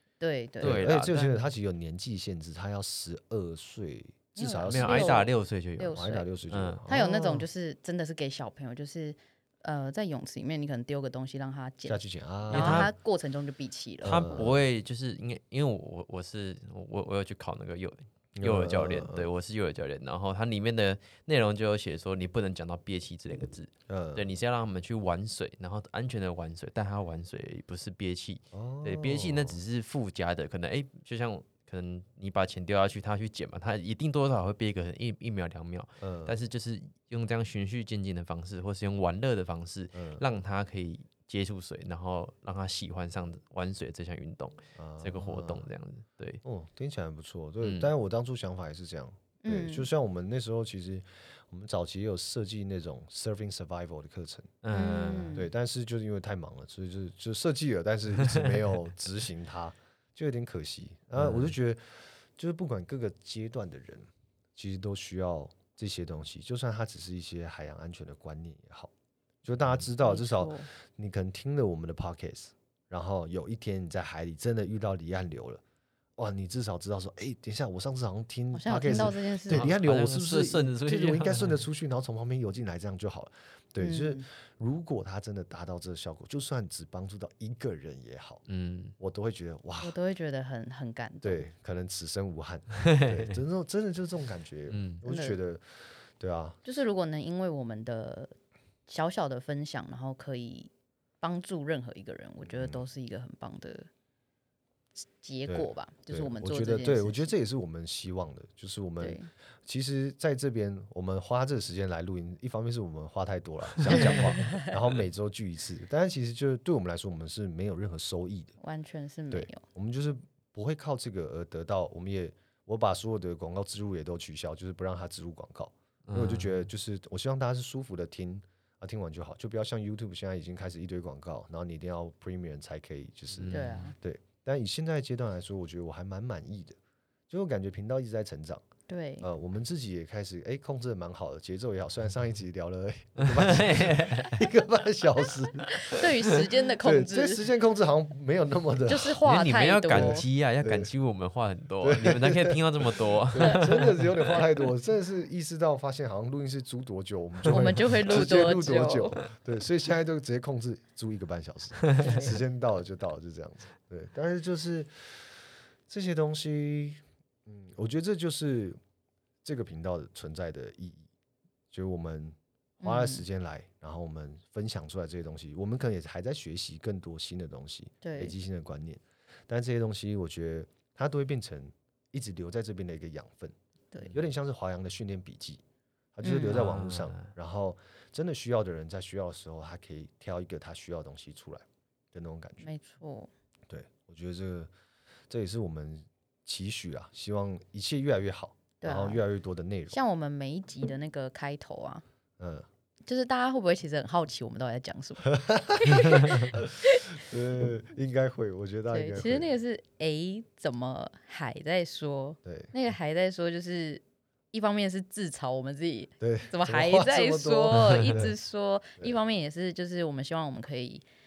对对对啦而且自由潜但水它其实有年纪限制，它要十二岁，至少要没有12挨岁打六岁就有六了，挨打六岁就嗯他有那哦种就是真的是给小朋友，就是呃，在泳池里面，你可能丢个东西让他捡下，去捡啊，因然为后他他过程中就闭气呃了。他不会就是应该，因为我我我是我我我有去考那个幼幼儿教练嗯嗯，嗯对我是幼儿教练，然后它里面的内容就有写说你不能讲到憋气这两个字，嗯对，你是要让他们去玩水，然后安全的玩水，但他要玩水不是憋气，哦对，憋气那只是附加的，可能诶，就像可能你把钱丢下去，他去捡嘛，他一定多少会憋个一一秒两秒，嗯但是就是用这样循序渐进的方式，或是用玩乐的方式，嗯让他可以接触水，然后让他喜欢上玩水这项运动。这个活动啊这样子。对，哦，听起来很不错。对，嗯但是我当初想法也是这样。对，嗯，就像我们那时候，其实我们早期也有设计那种 surfing survival 的课程，嗯，对，但是就是因为太忙了，所以就是就设计了，但是一直没 有执行它，就有点可惜。啊，我就觉得，就是不管各个阶段的人，其实都需要这些东西，就算它只是一些海洋安全的观念也好，就大家知道，没至少错你可能听了我们的 podcast，然后有一天你在海里真的遇到离岸流了，哇，你至少知道说，哎、等一下，我上次好像听好像有听到 podcast，这件事对情，离岸流，好像我是不是顺着出去对，我应该啊顺着出去，然后从旁边游进来，这样就好了。对，就是嗯如果他真的达到这个效果，就算只帮助到一个人也好，嗯，我都会觉得哇我，都会觉得很很感动。对，可能此生无 憾。对，真的真的就是这种感觉，嗯我就觉真得，对啊，就是如果能因为我们的小小的分享，然后可以帮助任何一个人，我觉得都是一个很棒的结嗯对果吧。就是对们我做觉这得，件对事我觉得这情也是我们希望的，就是我们对其实在这边，我们花这个时间来录音，一方面是我们话太多了，想讲 话，然后每周聚一次，但是其实就是对我们来说，我们是没有任何收益的，完全是没对有。我们就是不会靠这个而得到，我们也我把所有的广告植入也都取消，就是不让他植入广告，因为我就嗯觉得就是我希望大家是舒服的听。啊，听完就好，就不要像 YouTube 现在已经开始一堆广告，然后你一定要 Premium 才可以，就是、嗯对啊，但以现在阶段来说，我觉得我还蛮满意的，就我感觉频道一直在成长。对，呃，我们自己也开始哎、控制的蛮好的，节奏也好。虽然上一集聊 了一个半 小时，对于时 间的控对，这时制，间控制好像没有那么的就好，是因话为你们太要多。感激啊，要感激我们话很多，啊你们才可以听到这么 多。对真的是有点话太多。真的是意识到发现，好像录音室租多久，我们就我们会就会录直接录久？久。对，所以现在就直接控制租一个半小时，时间到了就到了，就这样子。对，但是就是这些东西，嗯，我觉得这就是这个频道存在的意义，就是我们花了时嗯间来，然后我们分享出来这些东西，我们可能也还在学习更多新的东西，累对，积新的观念，但这些东西我觉得它都会变成一直留在这边的一个养分，对有点像是华阳的训练笔记，它就是留在网络上，嗯啊然后真的需要的人在需要的时候，他可以挑一个他需要的东西出来的那种感觉。没错，对，我觉得这个这也是我们期许啊，希望一切越来越好，对然后啊。越来越多的内容。像我们每一集的那个开头啊，嗯，就是大家会不会其实很好奇我们到底在讲什么？呃，应该会，我 觉得大家应对，该其实会那个是诶，怎么还在说？对那个还在说，就是一方面是自嘲我们自己对，怎么还话在这么多 说，一对直说；一方面也是就是我们希望我们可以